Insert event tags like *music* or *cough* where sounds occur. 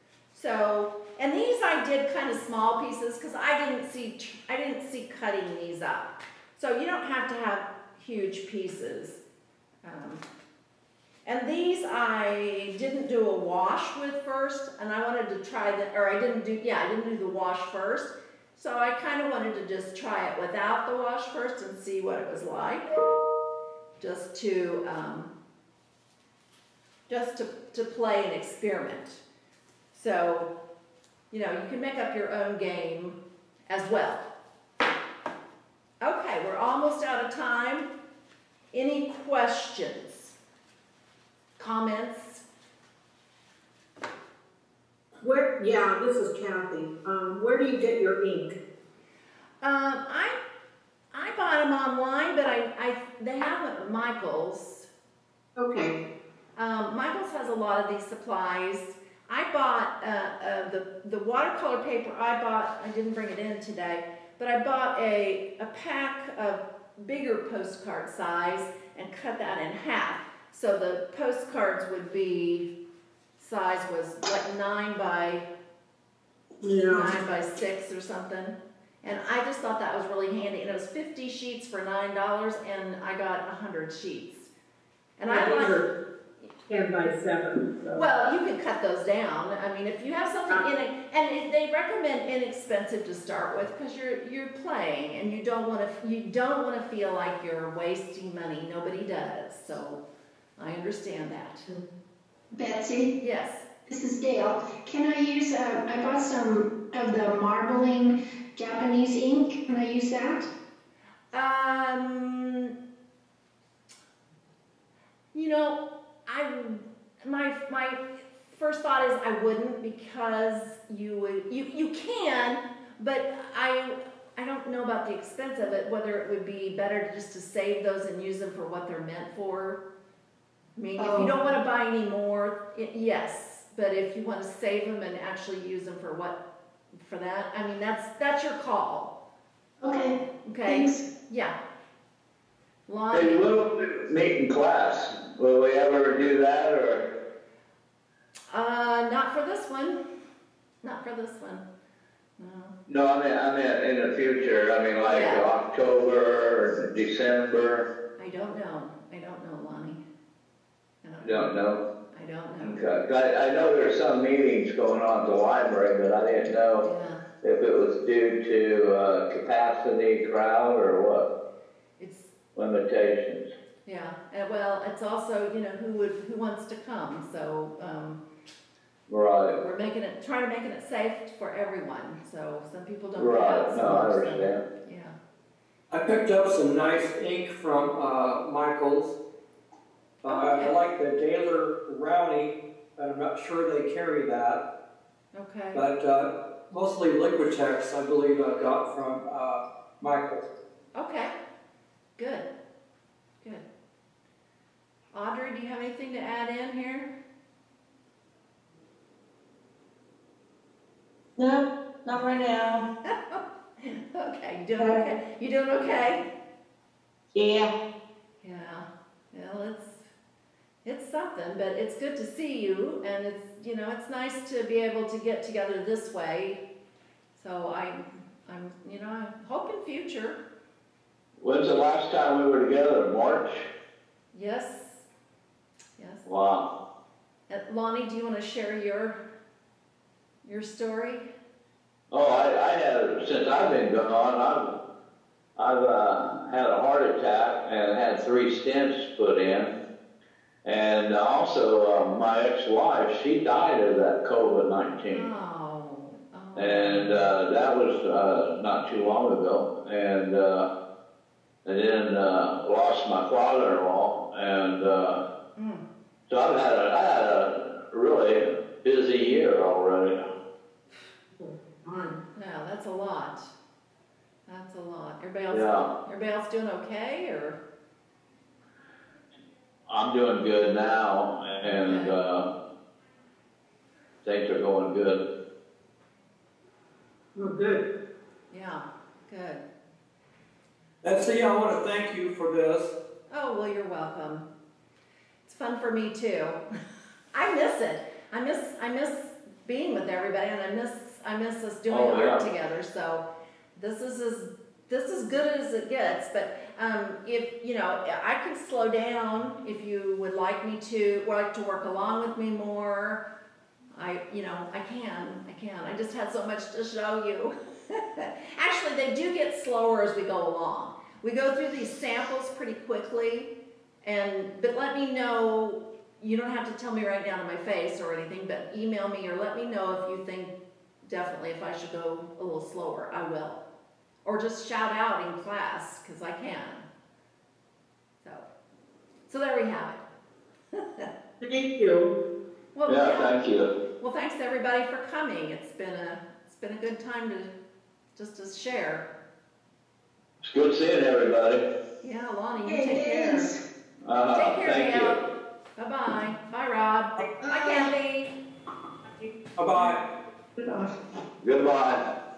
So, and these I did kind of small pieces because I didn't see, I didn't see cutting these up. So you don't have to have huge pieces. Um, and these I didn't do a wash with first and I wanted to try the, or I didn't do, yeah, I didn't do the wash first. So I kind of wanted to just try it without the wash first and see what it was like. Just to, um, just to, to play and experiment. So, you know, you can make up your own game as well. Okay, we're almost out of time. Any questions? Comments? Where, yeah, this is Kathy. Um, where do you get your ink? Um, I, I bought them online, but I, I, they have them at Michael's. Okay, Um, Michael's has a lot of these supplies. I bought uh, uh, the the watercolor paper. I bought. I didn't bring it in today, but I bought a a pack of bigger postcard size and cut that in half. So the postcards would be size was like nine by yeah, nine by six or something. And I just thought that was really handy. And it was 50 sheets for nine dollars, and I got 100 sheets. And I these like. Are ten by seven, so. Well, you can cut those down. I mean, if you have something in it, and it- they recommend inexpensive to start with because you're you're playing and you don't want to you don't want to feel like you're wasting money. Nobody does. So I understand that. Betsy, Yes. this is Dale. Can I use, uh, I bought some of the marbling Japanese ink. Can I use that? Um. You know, I, my, my first thought is I wouldn't because you would, you, you can, but I, I don't know about the expense of it, whether it would be better just to save those and use them for what they're meant for. I mean, if you don't oh. wanna buy any more, i- yes, but if you wanna save them and actually use them for what, for that, I mean, that's, that's your call, Okay, okay? thanks. Yeah. Hey, Lonnie, we'll meet in class. Will we ever do that or? uh, not for this one, not for this one, no. No, I mean, I mean, in the future, I mean, like Yeah. October or December, I don't know, I don't know, Lonnie. I don't don't know. I don't know, Okay, I, I know there's some meetings going on at the library, but I didn't know yeah, if it was due to, uh, capacity, crowd, or what, it's, limitations. Yeah, and well, it's also, you know, who would, who wants to come, so, um, Right, we're making it, trying to making it safe for everyone, so some people don't. right, have no, I so- understand. Yeah, I picked up some nice ink from, uh, Michael's. Uh, I like the Daler Rowney, I'm not sure they carry that, okay, but, uh, mostly Liquitex, I believe I got from, uh, Michael. okay, good, good. Audrey, do you have anything to add in here? No, not right now. *laughs* Okay, you doing okay? You doing okay? Yeah. Yeah, well, it's, it's something, but it's good to see you, and it's, you know, it's nice to be able to get together this way. So I, I'm, you know, I hope in future, When's the last time we were together, March? yes, yes. Wow. Uh, Lonnie, do you wanna share your, your story? Oh, I, I had, since I've been gone, I've, I've, uh, had a heart attack and had three stents put in. And also, uh, my ex-wife, she died of that COVID-19. Oh, oh. And, uh, that was, uh, not too long ago. And, uh, and then, uh, lost my father-in-law and, so I've had a, I had a really busy year already. Fine. no, that's a lot. That's a lot. Everybody else, Yeah. everybody else doing okay, or? I'm doing good now, and, uh, things are going good. Well, good. Yeah, good. Betsy, I wanna thank you for this. Oh, well, you're welcome. Fun for me too. I miss it. I miss, I miss being with everybody and I miss, I miss us doing Oh, art together, so this is as, this is good as it gets, but, um, if, you know, I can slow down if you would like me to, would like to work along with me more. I, you know, I can, I can. I just had so much to show you. *laughs* Actually, they do get slower as we go along. We go through these samples pretty quickly, and but let me know. You don't have to tell me right now to my face or anything, but email me or let me know if you think definitely if I should go a little slower. I will, or just shout out in class because I can. So, so there we have it. *laughs* Thank you. Well, Yeah, yeah. thank you. Well, thanks everybody for coming. It's been a it's been a good time to just to share. It's good seeing everybody. Yeah, Lonnie, you Hey, take care. Thanks. Uh, Take care thank you. now. Bye bye. Bye, Rob. Bye, Kathy. Bye-bye. Good off. Goodbye.